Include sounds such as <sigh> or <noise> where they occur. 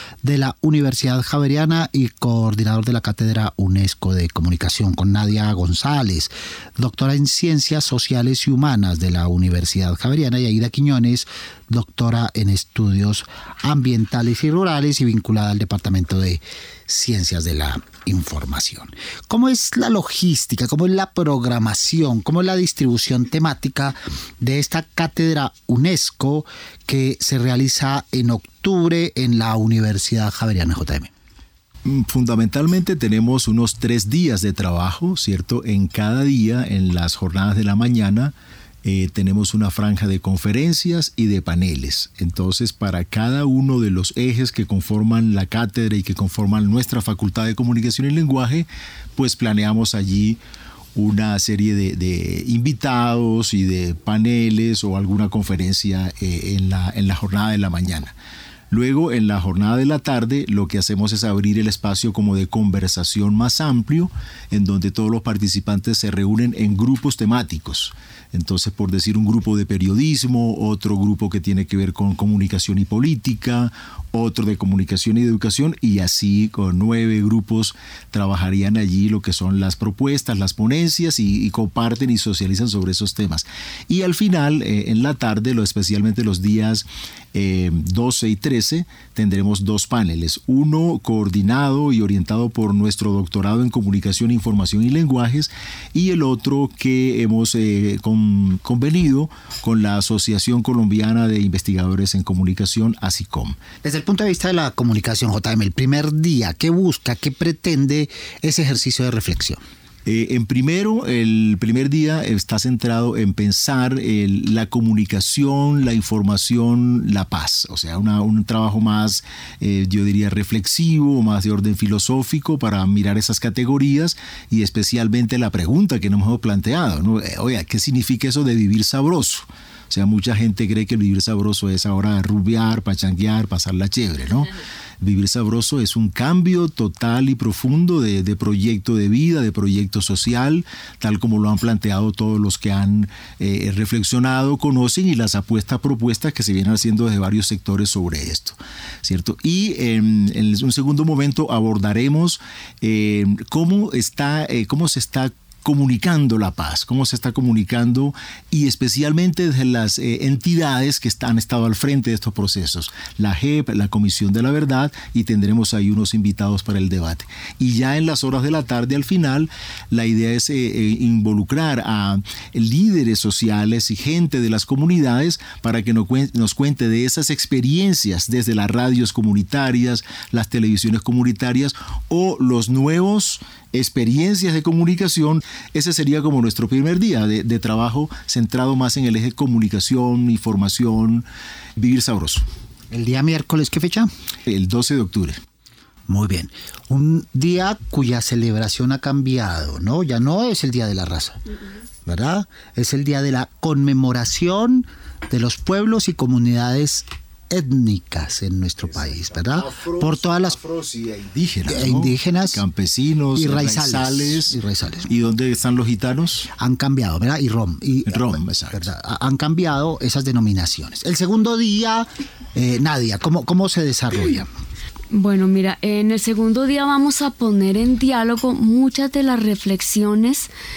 de la Universidad Javeriana y coordinador de la Cátedra UNESCO de Comunicación con Nadia González, doctora en Ciencias Sociales y Humanas de la Universidad Javeriana y Aida Quiñones, doctora en Estudios Ambientales y Rurales y vinculada al Departamento de Ciencias de la Información. ¿Cómo es la logística, cómo es la programación, cómo es la distribución temática de esta cátedra UNESCO que se realiza en octubre en la Universidad Javeriana JM? Mm, fundamentalmente tenemos unos tres días de trabajo, ¿cierto? En cada día, en las jornadas de la mañana, eh, tenemos una franja de conferencias y de paneles. Entonces, para cada uno de los ejes que conforman la cátedra y que conforman nuestra Facultad de Comunicación y Lenguaje, pues planeamos allí una serie de, invitados y de paneles o alguna conferencia eh, en, la, en la jornada de la mañana. Luego, en la jornada de la tarde, lo que hacemos es abrir el espacio como de conversación más amplio, en donde todos los participantes se reúnen en grupos temáticos. Entonces, por decir un grupo de periodismo, otro grupo que tiene que ver con comunicación y política, otro de comunicación y educación, y así con nueve grupos trabajarían allí lo que son las propuestas, las ponencias y, comparten y socializan sobre esos temas. Y al final, eh, en la tarde, lo, especialmente los días 12 eh, y 13, tendremos dos paneles, uno coordinado y orientado por nuestro doctorado en comunicación, información y lenguajes, y el otro que hemos eh, convenido con la Asociación Colombiana de Investigadores en Comunicación, ASICOM. Desde el punto de vista de la comunicación, JM, el primer día, ¿qué busca, qué pretende ese ejercicio de reflexión? Eh, en primero, el primer día está centrado en pensar la comunicación, la información, la paz. O sea, un trabajo más, eh, yo diría, reflexivo, más de orden filosófico para mirar esas categorías y especialmente la pregunta que nos hemos planteado. ¿no? Eh, oiga, ¿qué significa eso de vivir sabroso? O sea, mucha gente cree que el vivir sabroso es ahora rubiar, pachanguear, pasarla chévere, ¿no? Vivir sabroso es un cambio total y profundo de, proyecto de vida, de proyecto social, tal como lo han planteado todos los que han eh, reflexionado, conocen y las apuestas propuestas que se vienen haciendo desde varios sectores sobre esto, ¿cierto? Y en, un segundo momento abordaremos eh, cómo está, eh, cómo se está comunicando la paz, cómo se está comunicando y especialmente desde las eh, entidades que han estado al frente de estos procesos, la JEP, la Comisión de la Verdad y tendremos ahí unos invitados para el debate. Y ya en las horas de la tarde al final, la idea es eh, eh, involucrar a líderes sociales y gente de las comunidades para que nos cuente de esas experiencias desde las radios comunitarias, las televisiones comunitarias o los nuevos experiencias de comunicación, ese sería como nuestro primer día de, trabajo centrado más en el eje comunicación, información, vivir sabroso. ¿El día miércoles qué fecha? El 12 de octubre. Muy bien. Un día cuya celebración ha cambiado, ¿no? Ya no es el Día de la Raza, ¿verdad? Es el día de la conmemoración de los pueblos y comunidades étnicas en nuestro país, ¿verdad? Por todas las indígenas, e indígenas campesinos, y raizales, y ¿Y dónde están los gitanos? Han cambiado, ¿verdad? Y rom, y rom, Han cambiado esas denominaciones. El segundo día, eh, Nadia, ¿cómo, cómo se desarrolla? <clears throat> Bueno, mira, en el segundo día vamos a poner en diálogo muchas de las reflexiones